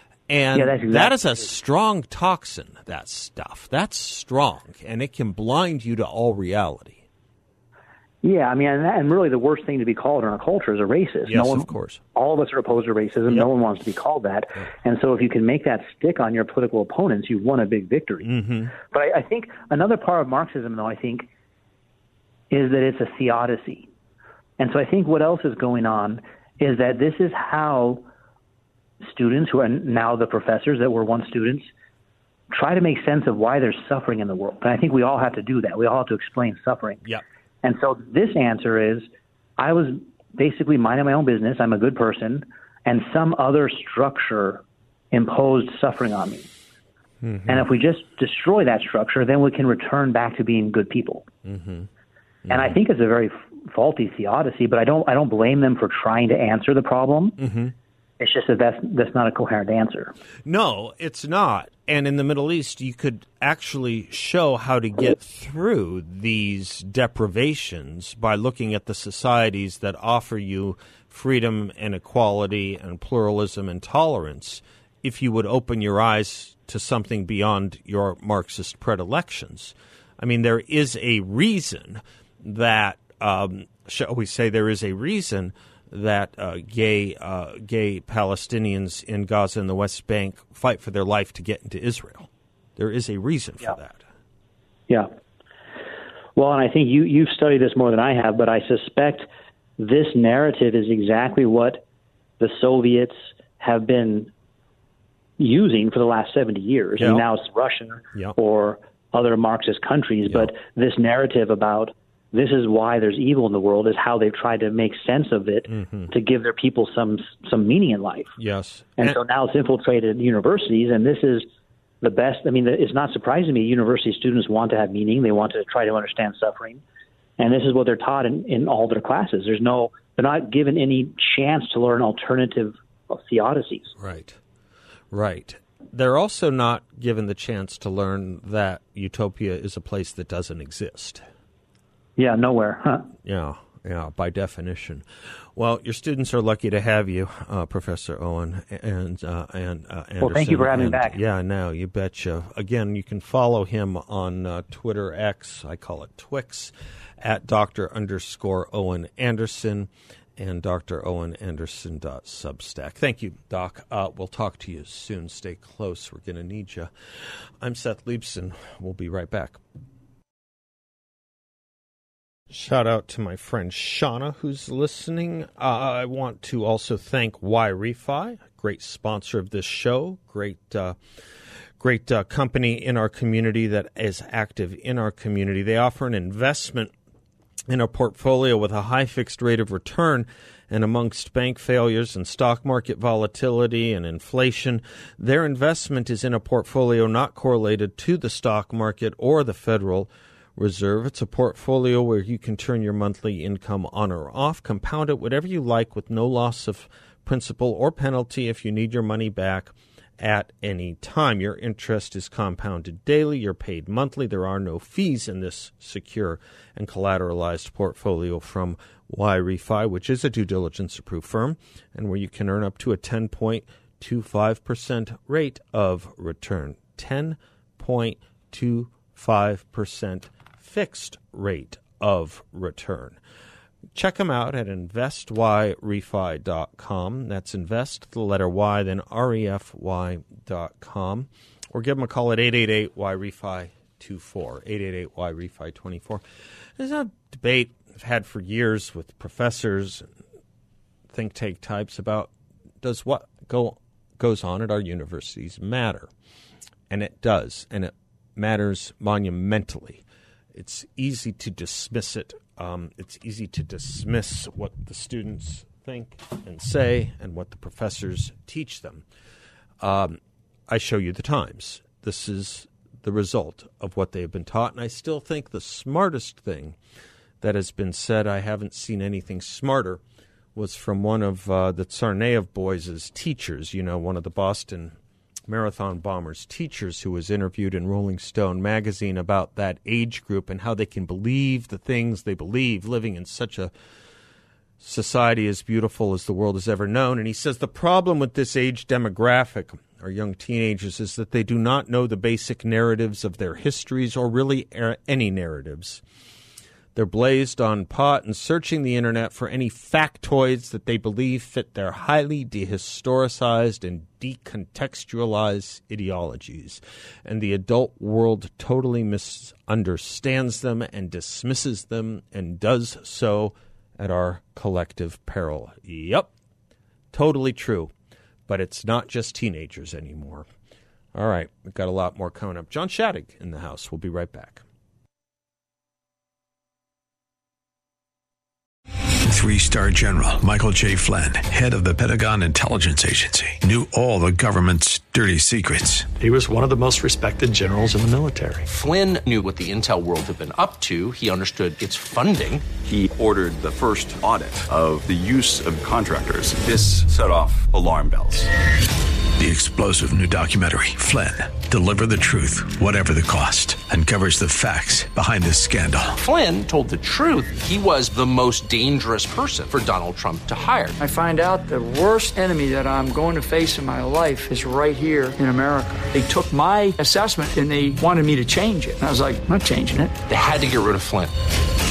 And Yeah, exactly is a strong toxin, that stuff. That's strong, and it can blind you to all reality. Yeah, I mean, and, and really the worst thing to be called in our culture is a racist. Yes, no one, of course. All of us are opposed to racism. No one wants to be called that. And so if you can make that stick on your political opponents, you've won a big victory. Mm-hmm. But I, I think another part of Marxism, though, I think, is that it's a theodicy. And so I think what else is going on is that this is how students who are now the professors that were once students try to make sense of why there's suffering in the world. And I think we all have to do that. We all have to explain suffering. Yep. And so this answer is I was basically minding my own business. I'm a good person. And some other structure imposed suffering on me. Mm-hmm. And if we just destroy that structure, then we can return back to being good people. Mm-hmm. And I mm-hmm. think it's a very f- faulty theodicy, but I don't I don't blame them for trying to answer the problem. It's just that that's that's not a coherent answer. No, it's not. And in the Middle East, you could actually show how to get through these deprivations by looking at the societies that offer you freedom and equality and pluralism and tolerance if you would open your eyes to something beyond your Marxist predilections. I mean, there is a reason that, um, shall we say, there is a reason that uh, gay uh, gay Palestinians in Gaza and the West Bank fight for their life to get into Israel. There is a reason for Yeah. that. Yeah. Well, and I think you you've studied this more than I have, but I suspect this narrative is exactly what the Soviets have been using for the last 70 years. Yeah. And now it's Russia or other Marxist countries, but this narrative about this is why there's evil in the world is how they've tried to make sense of it mm-hmm. to give their people some some meaning in life. Yes, And so now it's infiltrated universities, and this is the best. I mean, it's not surprising to me. University students want to have meaning; they want to try to understand suffering, and this is what they're taught in, in all their classes. There's no, they're not given any chance to learn alternative theodicies. Right. Right. They're also not given the chance to learn that utopia is a place that doesn't exist. Yeah, nowhere. Huh? Yeah, yeah, by definition. Well, your students are lucky to have you, uh, Professor Owen, and uh, and uh, Anderson. Well, thank you for having me back. Yeah, no, you betcha. Again, you can follow him on uh, Twitter X. I call it Twix at Doctor underscore Owen Anderson and Dr. Owen Anderson dot Substack. Thank you, Doc. Uh, we'll talk to you soon. Stay close. We're going to need you. I'm Seth Leibsohn. We'll be right back. Shout out to my friend Shauna who's listening. Uh, I want to also thank Yrefy, great sponsor of this show, great, uh, great uh, company in our community that is active in our community. They offer an investment in a portfolio with a high fixed rate of return. And amongst bank failures and stock market volatility and inflation, their investment is in a portfolio not correlated to the stock market or the Federal Reserve. It's a portfolio where you can turn your monthly income on or off, compound it whatever you like with no loss of principal or penalty if you need your money back at any time. Your interest is compounded daily, you're paid monthly. There are no fees in this secure and collateralized portfolio from Yrefy, which is a due diligence approved firm, and where you can earn up to a 10.25% rate of return. 10.25% fixed rate of return. Check them out at investyrefy.com. That's invest, the letter Y, then refy.com. Or give them a call at 888-YREFI24, 888-YREFI24. There's a debate I've had for years with professors, think tank types about does what go goes on at our universities matter? And it does, and it matters monumentally. It's easy to dismiss it. Um, it's easy to dismiss what the students think and say and what the professors teach them. Um, I show you the times. This is the result of what they have been taught, and I still think the smartest thing that has been said, I haven't seen anything smarter, was from one of uh, the Tsarnaev boys' teachers, you know, one of the Boston Marathon Bombers teachers who was interviewed in Rolling Stone magazine about that age group and how they can believe the things they believe living in such a society as beautiful as the world has ever known. And he says the problem with this age demographic, our young teenagers, is that they do not know the basic narratives of their histories or really any narratives. They're blazed on pot and searching the internet for any factoids that they believe fit their highly dehistoricized and decontextualized ideologies. And the adult world totally misunderstands them and dismisses them and does so at our collective peril. Yep, totally true. But it's not just teenagers anymore. All right, we've got a lot more coming up. John Shattuck in the house. We'll be right back. Three star general Michael J. Flynn, head of the Pentagon Intelligence Agency, knew all the government's dirty secrets. He was one of the most respected generals in the military. Flynn knew what the intel world had been up to, he understood its funding. He ordered the first audit of the use of contractors. This set off alarm bells. The explosive new documentary, Flynn, Deliver the Truth, Whatever the Cost, uncovers the facts behind this scandal. Flynn told the truth. He was the most dangerous person for Donald Trump to hire. I find out the worst enemy that I'm going to face in my life is right here in America. They took my assessment and they wanted me to change it. And I was like, I'm not changing it. They had to get rid of Flynn